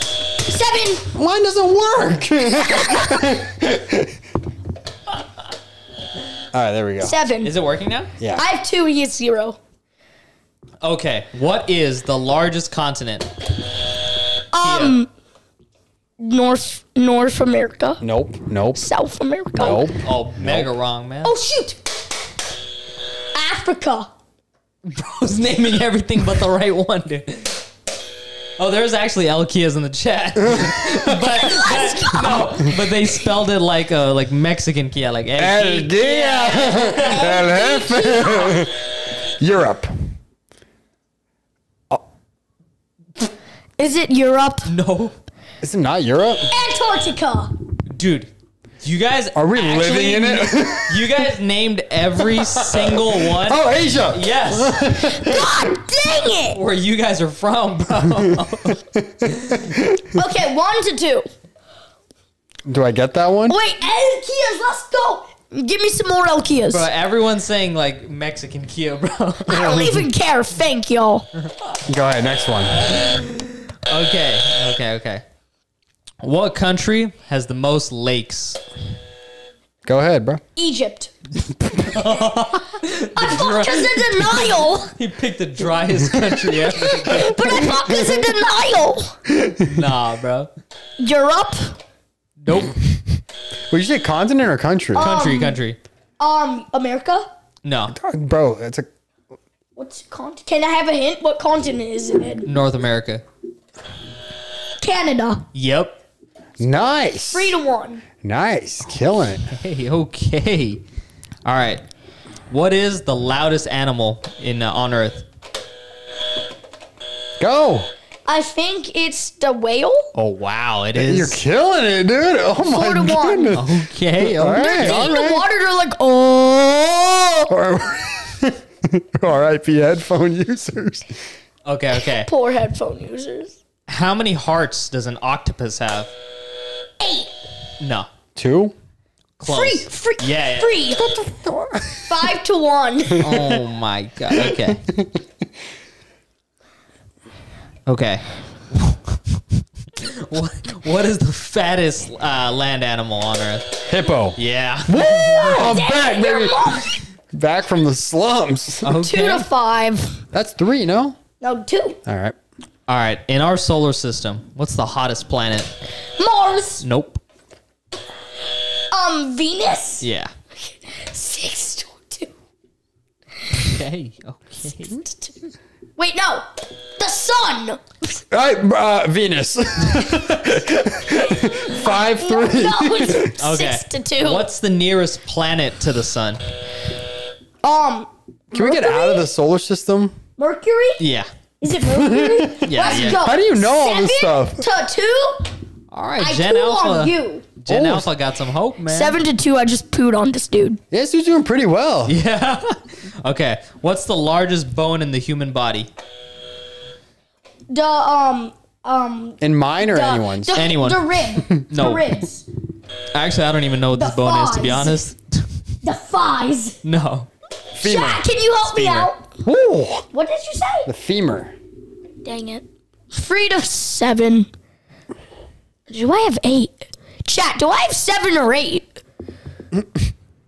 Seven. Mine doesn't work. All right, there we go. Seven. Is it working now? Yeah. I have two. He has zero. Okay. What is the largest continent? Um, North North America, Nope. Nope. South America. Nope. Oh, mega wrong, man. Oh shoot! Africa. I was naming everything but the right one, dude. Oh, there's actually Elkias in the chat, but, but no, but they spelled it like uh, like Mexican Kia, like E El El- Dia El Jefe. Europe. Is it Europe? no, Is it not Europe? Antarctica. dude. You guys Are we living in it? you guys named every single one. oh, Asia. Yes, God dang it! where you guys are from, bro. Okay, one to two. Do I get that one? Wait, Elkias, let's go. Give me some more Elkias. But everyone's saying like Mexican Kia, bro. I don't even care. Thank y'all. Go ahead, next one. Okay, okay, okay. What country has the most lakes? Go ahead, bro. Egypt. I fucked us in denial, He picked the driest country ever. but I fucked us in denial. nah, bro. Europe. Nope. Would you say continent or country? Country, country. Um, America. No. bro, that's a. What's continent? Can I have a hint? What continent is it in? North America. Canada. Yep. Nice. Three to one. Nice. Killing it. Hey, okay. All right. What is the loudest animal in uh, on Earth? Go. I think it's the whale. Oh wow, it You're killing it, dude. Oh my Four to one. goodness. okay. All all right. right. They're All in the right. water. They're like, oh, RIP headphone users. Okay, okay. poor headphone users. How many hearts does an octopus have? Eight, No. Two. Close. free, free, Yeah, yeah. free. Five to one. Oh my god. Okay. okay. what, what is the fattest uh, land animal on Earth? Hippo. Yeah. Woo! I'm Dang, back, you're baby. wrong. Back from the slums. Two to five. That's three, no? No, two. All right. All right. In our solar system, what's the hottest planet? Mars. Nope. Um, Venus. Yeah. Six to two. Okay. Okay. Wait, no. The sun. All right, uh, Venus. Five, three. No, it's Okay. six to two. What's the nearest planet to the sun? Um, Can we get out of the solar system? Mercury. Yeah. Is it Mercury? Yeah. Let's yeah. go. How do you know all this Seven stuff? To two. All right, I Gen two Alpha. on you. Gen Oh. Alpha got some hope, man. Seven to two, I just pooed on this dude. This dude's doing pretty well. Yeah. okay. What's the largest bone in the human body? The um um In mine or the, anyone's? the, Anyone. the rib, No. the ribs, Actually, I don't even know what this The bone is to be thighs. honest. the thighs. no. Femur. Jack, can you help me Femur. out? Ooh, What did you the say? femur. Dang it. Three to seven. Do I have eight? Chat, do I have seven or eight?